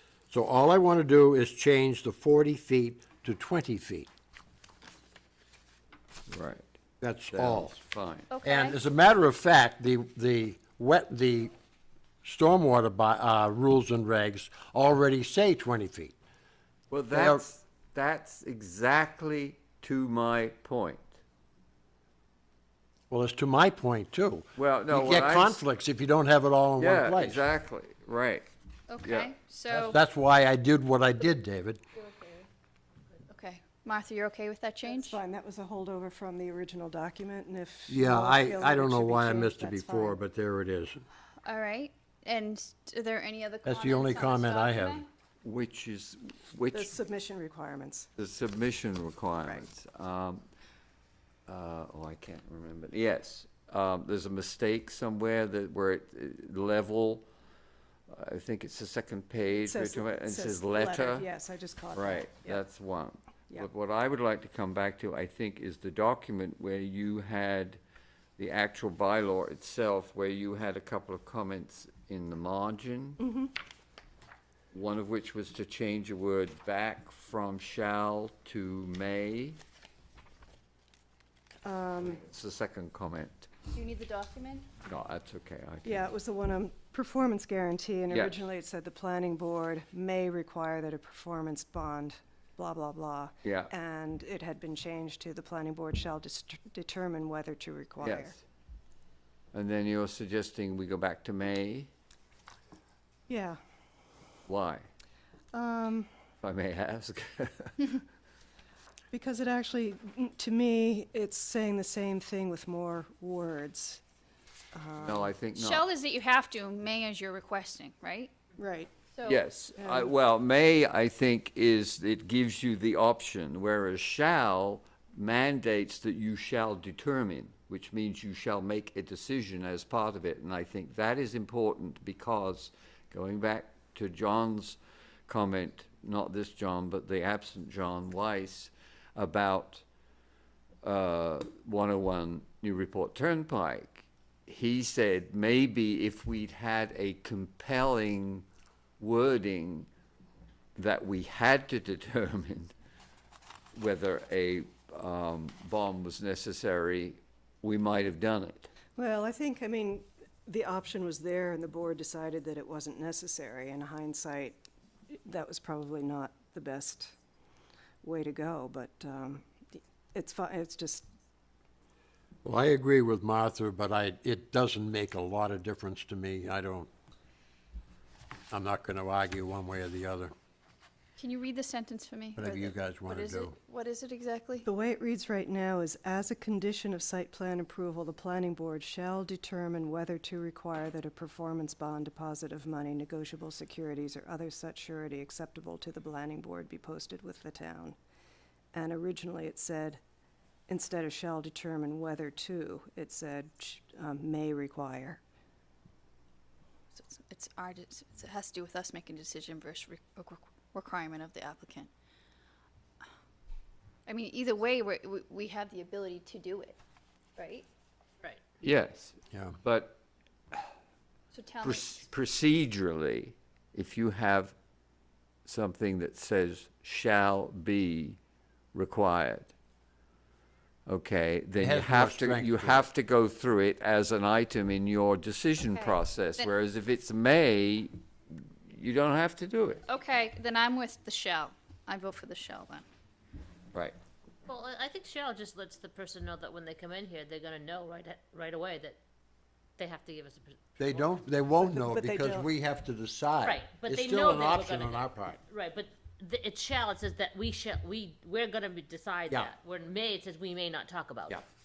So all I want to do is change the 40 feet to 20 feet. Right. That's Sounds all. Fine. And Okay, as a matter of fact, the, the wet, the stormwater by, uh, rules and regs already say 20 feet. Well, are- that's, that's exactly to my point. Well, it's to my point, too. Well, no, You what I get s- conflicts if you don't have it all in one Yeah, place. exactly, right. okay, so, That's why I did what I did, David. okay. Martha, you're okay with that That's change? fine, that was a holdover from the original document, and if. you Yeah, all I, feel that I don't should know be why I changed, missed it that's before, fine. but there it is. All right, and are there any other comments? That's the only on this comment I have. document? Which is, The which, submission requirements. the submission requirements. Um, uh, oh, I can't remember. Yes, um, there's a mistake somewhere that where it, uh, level, I think it's the second It page. we're says- talking about- it and It says says letter. Yes, I just caught that. Right, yeah. that's one. Yeah. But what I would like to come back to, I think, is the document where you had the actual bylaw itself, where you had a couple of comments in the margin. Mm-hmm. One of which was to change a word back from shall to may. Um. It's the second comment. Do you need the document? No, that's okay. I can- Yeah, it was the one on performance guarantee, and Yes. originally it said the planning board may require that a performance bond, blah, blah, blah. Yeah. And it had been changed to the planning board shall dis- determine whether to require. Yes. And then you're suggesting we go back to may? Yeah, Why, um, if I may ask? because it actually, to me, it's saying the same thing with more words. No, I think not. Shell is that you have to, may as you're requesting, right? Right. So- Yes, I, well, may, I think, is, it gives you the option, whereas shall mandates that you shall determine, which means you shall make a decision as part of it, and I think that is important because, going back to John's comment, not this John, but the absent John Weiss, about uh, 101 New Report Turnpike, he said maybe if we'd had a compelling wording that we had to determine whether a um, bomb was necessary, we might have done it. Well, I think, I mean, the option was there, and the board decided that it wasn't necessary. In hindsight, that was probably not the best way to go, but um, it's fine, it's just, Well, I agree with Martha, but I, it doesn't make a lot of difference to me. I don't, I'm not going to argue one way or the other. Can you read the sentence for me? Or Whatever you the- guys what wanna is it- do. What is it exactly? the way it reads right now is, as a condition of site plan approval, the planning board shall determine whether to require that a performance bond deposit of money, negotiable securities, or other such surety acceptable to the planning board be posted with the town. And originally it said, instead of shall determine whether to, it said sh- um, may require. So it's- It's our, de- it's- it has to do with us making a decision versus re- re- re- requirement of the applicant. I mean, either way, we're, we, we have the ability to do it, right? Right. Yes, Yeah. but So tell proc- me, procedurally, if you have something that says shall be required, okay, then you has more have to, strength you to it. have to go through it as an item in your decision Okay, process, then- whereas if it's may, you don't have to do it. okay, then I'm with the shell. I vote for the shell then. Right. Well, I- I think Cheryl just lets the person know that when they come in here, they're gonna know right, a- right away that they have to give us a. pres- They don't, they won't know But they because don't. we have to decide. Right, but they It's still know an that we're option gonna on do- our part. Right, but the, it shall, it says that we shall, we, we're gonna be- decide Yeah. that. Where in may, it says we may not talk about it.